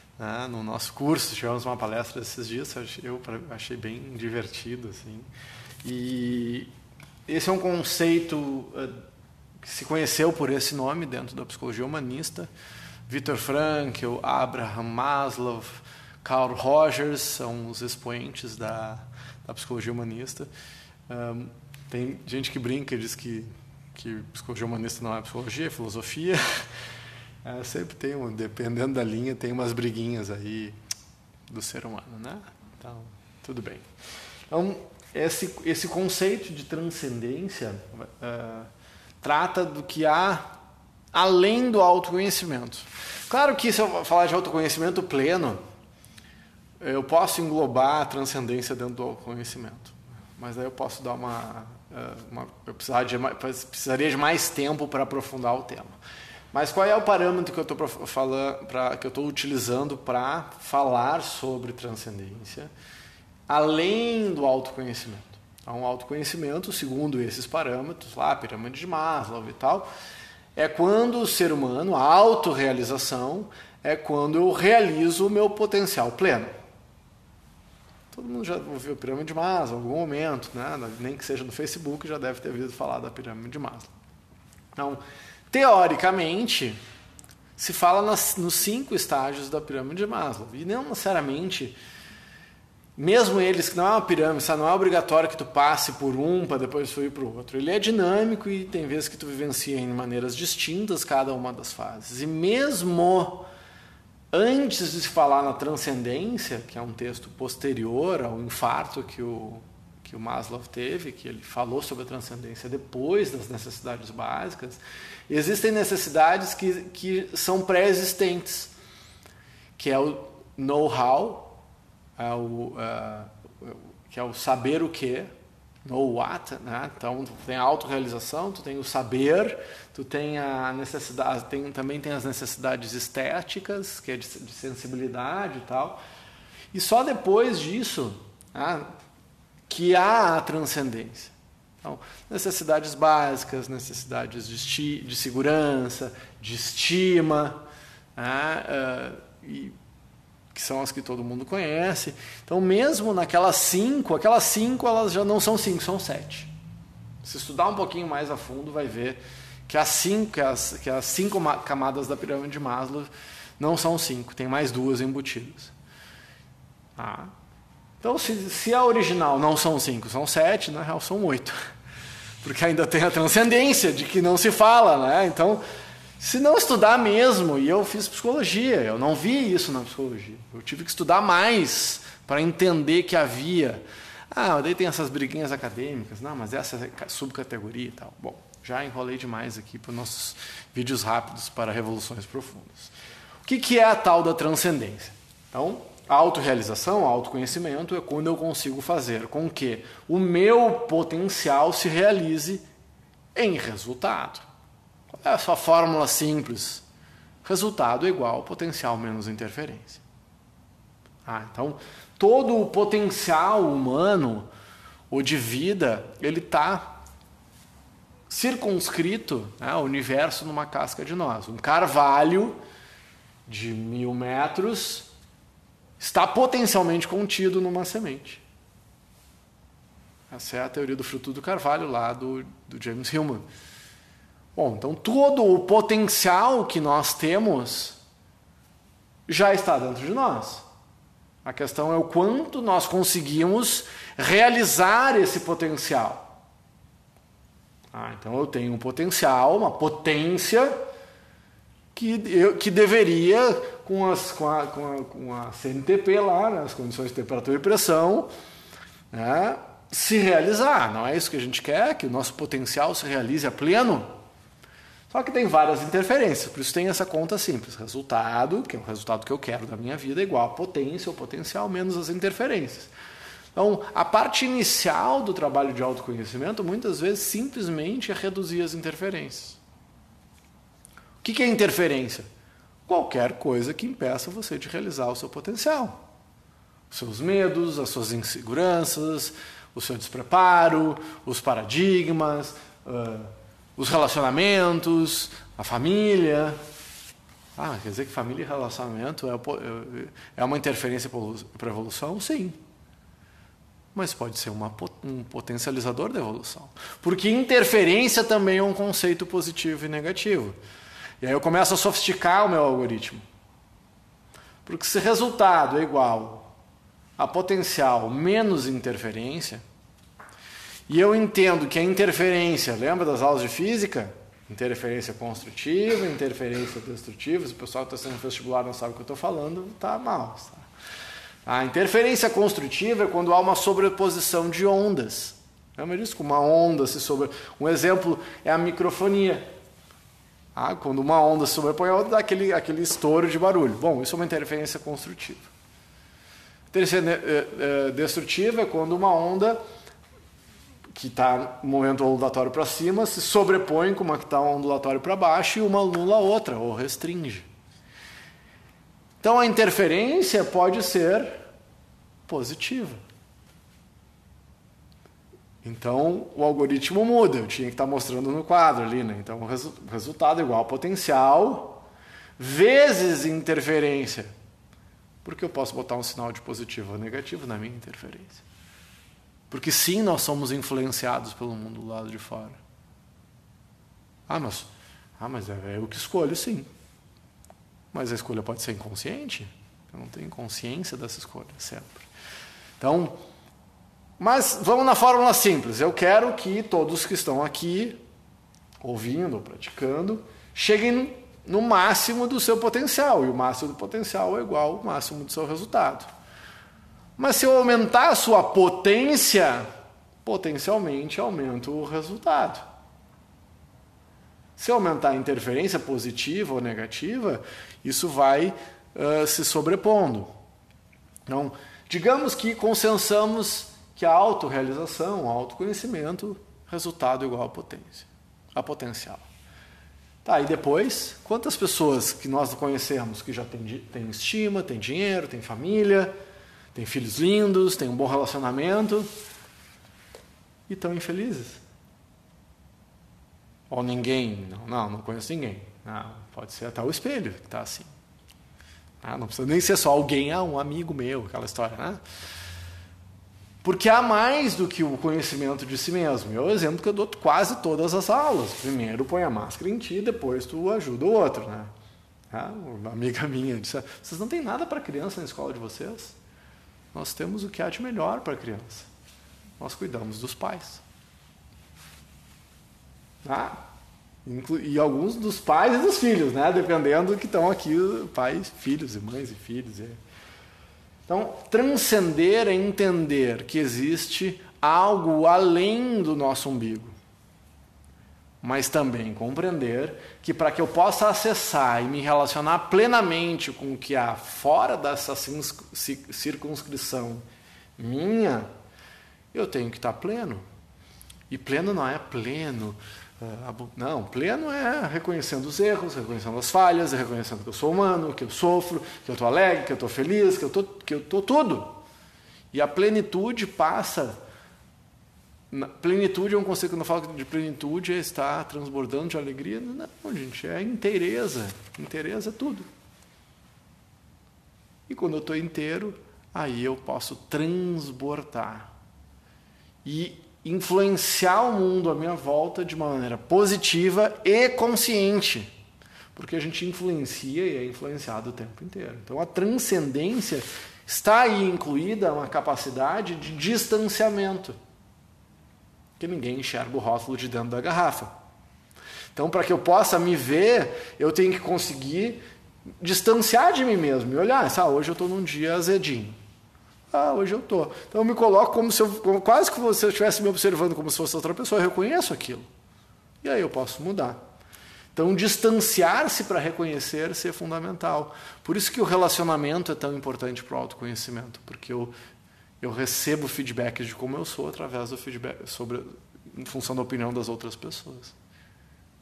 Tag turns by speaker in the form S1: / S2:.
S1: né, no nosso curso. Tivemos uma palestra esses dias, eu achei bem divertido assim. E esse é um conceito uh, que se conheceu por esse nome dentro da psicologia humanista. Viktor Frankl, Abraham Maslow, Carl Rogers são os expoentes da, da psicologia humanista. Um, tem gente que brinca e diz que que psicologia humanista não é psicologia, é filosofia. É, sempre tem, um, dependendo da linha, tem umas briguinhas aí do ser humano, né? Então, tudo bem. Então, esse, esse conceito de transcendência uh, trata do que há além do autoconhecimento. Claro que se eu falar de autoconhecimento pleno, eu posso englobar a transcendência dentro do autoconhecimento. Mas aí eu posso dar uma uma, eu precisaria de, precisaria de mais tempo para aprofundar o tema. Mas qual é o parâmetro que eu estou falando, que eu estou utilizando para falar sobre transcendência, além do autoconhecimento? Então, o autoconhecimento, segundo esses parâmetros, lá, pirâmide de Maslow e tal, é quando o ser humano, a autorrealização, é quando eu realizo o meu potencial pleno. Todo mundo já ouviu a pirâmide de Maslow em algum momento, né? nem que seja no Facebook, já deve ter ouvido falar da pirâmide de Maslow. Então, teoricamente, se fala nas, nos cinco estágios da pirâmide de Maslow. E não necessariamente, mesmo eles, que não é uma pirâmide, não é obrigatório que tu passe por um para depois ir para o outro. Ele é dinâmico e tem vezes que tu vivencia em maneiras distintas cada uma das fases. E mesmo antes de se falar na transcendência, que é um texto posterior ao infarto que o, que o Maslow teve, que ele falou sobre a transcendência depois das necessidades básicas, existem necessidades que, que são pré-existentes, que é o know-how, é o, que é o saber o que, know what, né? Então, tu tem a autorrealização, tu tem o saber, tu tem a necessidade, tem, também tem as necessidades estéticas, que é de, de sensibilidade e tal. E só depois disso né, que há a transcendência. Então, necessidades básicas, necessidades de, esti, de segurança, de estima, né, uh, e que são as que todo mundo conhece. Então, mesmo naquelas cinco, aquelas cinco elas já não são cinco, são sete. Se estudar um pouquinho mais a fundo, vai ver que as cinco, que as, que as cinco camadas da pirâmide de Maslow não são cinco, tem mais duas embutidas. Ah. Então, se, se a original não são cinco, são sete, na real são oito. Porque ainda tem a transcendência de que não se fala, né? Então, se não estudar mesmo, e eu fiz psicologia, eu não vi isso na psicologia. Eu tive que estudar mais para entender que havia. Ah, daí tem essas briguinhas acadêmicas, não, mas essa é subcategoria e tal. Bom, já enrolei demais aqui para nossos vídeos rápidos para revoluções profundas. O que, que é a tal da transcendência? Então, a autorrealização, autoconhecimento é quando eu consigo fazer com que o meu potencial se realize em resultado. É sua fórmula simples. Resultado igual potencial menos interferência. Ah, então, todo o potencial humano ou de vida, ele está circunscrito né, ao universo numa casca de nós. Um carvalho de mil metros está potencialmente contido numa semente. Essa é a teoria do fruto do carvalho lá do, do James Hillman. Bom, então todo o potencial que nós temos já está dentro de nós. A questão é o quanto nós conseguimos realizar esse potencial. Ah, então eu tenho um potencial, uma potência que, eu, que deveria, com, as, com, a, com, a, com a CNTP lá, né, as condições de temperatura e pressão, né, se realizar. Não é isso que a gente quer, que o nosso potencial se realize a pleno. Só que tem várias interferências, por isso tem essa conta simples. Resultado, que é o resultado que eu quero da minha vida, é igual a potência ou potencial menos as interferências. Então, a parte inicial do trabalho de autoconhecimento, muitas vezes, simplesmente é reduzir as interferências. O que é interferência? Qualquer coisa que impeça você de realizar o seu potencial. Os seus medos, as suas inseguranças, o seu despreparo, os paradigmas, uh, os relacionamentos, a família. Ah, quer dizer que família e relacionamento é, é uma interferência para a evolução? Sim. Mas pode ser uma, um potencializador da evolução. Porque interferência também é um conceito positivo e negativo. E aí eu começo a sofisticar o meu algoritmo. Porque se resultado é igual a potencial menos interferência, e eu entendo que a interferência, lembra das aulas de física? Interferência construtiva, interferência destrutiva. Se o pessoal está sendo vestibular não sabe o que eu estou falando, está mal. Tá? A interferência construtiva é quando há uma sobreposição de ondas. Lembra disso? Uma onda se sobre. Um exemplo é a microfonia. Ah, quando uma onda sobrepõe a outra, dá aquele, aquele estouro de barulho. Bom, isso é uma interferência construtiva. Interferência eh, eh, destrutiva é quando uma onda que está no momento ondulatório para cima se sobrepõe com uma que está ondulatório para baixo e uma anula a outra, ou restringe. Então a interferência pode ser positiva. Então o algoritmo muda, eu tinha que estar tá mostrando no quadro ali, né? Então o resu resultado é igual a potencial vezes interferência. Porque eu posso botar um sinal de positivo ou negativo na minha interferência. Porque sim, nós somos influenciados pelo mundo do lado de fora. Ah, mas, ah, mas é eu que escolho, sim. Mas a escolha pode ser inconsciente. Eu não tenho consciência dessa escolha sempre. Então, mas vamos na fórmula simples. Eu quero que todos que estão aqui, ouvindo ou praticando, cheguem no máximo do seu potencial. E o máximo do potencial é igual ao máximo do seu resultado. Mas se eu aumentar a sua potência, potencialmente aumento o resultado. Se eu aumentar a interferência positiva ou negativa, isso vai uh, se sobrepondo. Então, digamos que consensamos que a autorrealização, o autoconhecimento, resultado igual a potência, a potencial. Tá, e depois, quantas pessoas que nós conhecemos que já têm, têm estima, têm dinheiro, têm família, tem filhos lindos, tem um bom relacionamento e estão infelizes. Ou ninguém, não, não, não conheço ninguém. Não, pode ser até o espelho que está assim. Ah, não precisa nem ser só alguém, ah, um amigo meu, aquela história, né? Porque há mais do que o conhecimento de si mesmo. É o exemplo que eu dou quase todas as aulas. Primeiro põe a máscara em ti, depois tu ajuda o outro, né? Ah, uma amiga minha disse: vocês não têm nada para criança na escola de vocês? Nós temos o que há de melhor para a criança. Nós cuidamos dos pais. Ah, e alguns dos pais e dos filhos, né? Dependendo do que estão aqui, pais, filhos e mães e filhos. Então, transcender é entender que existe algo além do nosso umbigo mas também compreender que para que eu possa acessar e me relacionar plenamente com o que há fora dessa circunscrição minha, eu tenho que estar pleno. E pleno não é pleno. Ah, não, pleno é reconhecendo os erros, reconhecendo as falhas, reconhecendo que eu sou humano, que eu sofro, que eu estou alegre, que eu estou feliz, que eu estou tudo. E a plenitude passa plenitude é um conceito, quando eu falo de plenitude, é estar transbordando de alegria. Não, gente, é inteireza. Inteireza é tudo. E quando eu estou inteiro, aí eu posso transbordar e influenciar o mundo à minha volta de uma maneira positiva e consciente. Porque a gente influencia e é influenciado o tempo inteiro. Então a transcendência está aí incluída uma capacidade de distanciamento que ninguém enxerga o rótulo de dentro da garrafa. Então, para que eu possa me ver, eu tenho que conseguir distanciar de mim mesmo e olhar, ah, hoje eu estou num dia azedinho. Ah, hoje eu estou. Então eu me coloco como se eu, quase que você estivesse me observando como se fosse outra pessoa, eu reconheço aquilo. E aí eu posso mudar. Então, distanciar-se para reconhecer-se é fundamental. Por isso que o relacionamento é tão importante para o autoconhecimento, porque eu eu recebo feedback de como eu sou através do feedback sobre em função da opinião das outras pessoas.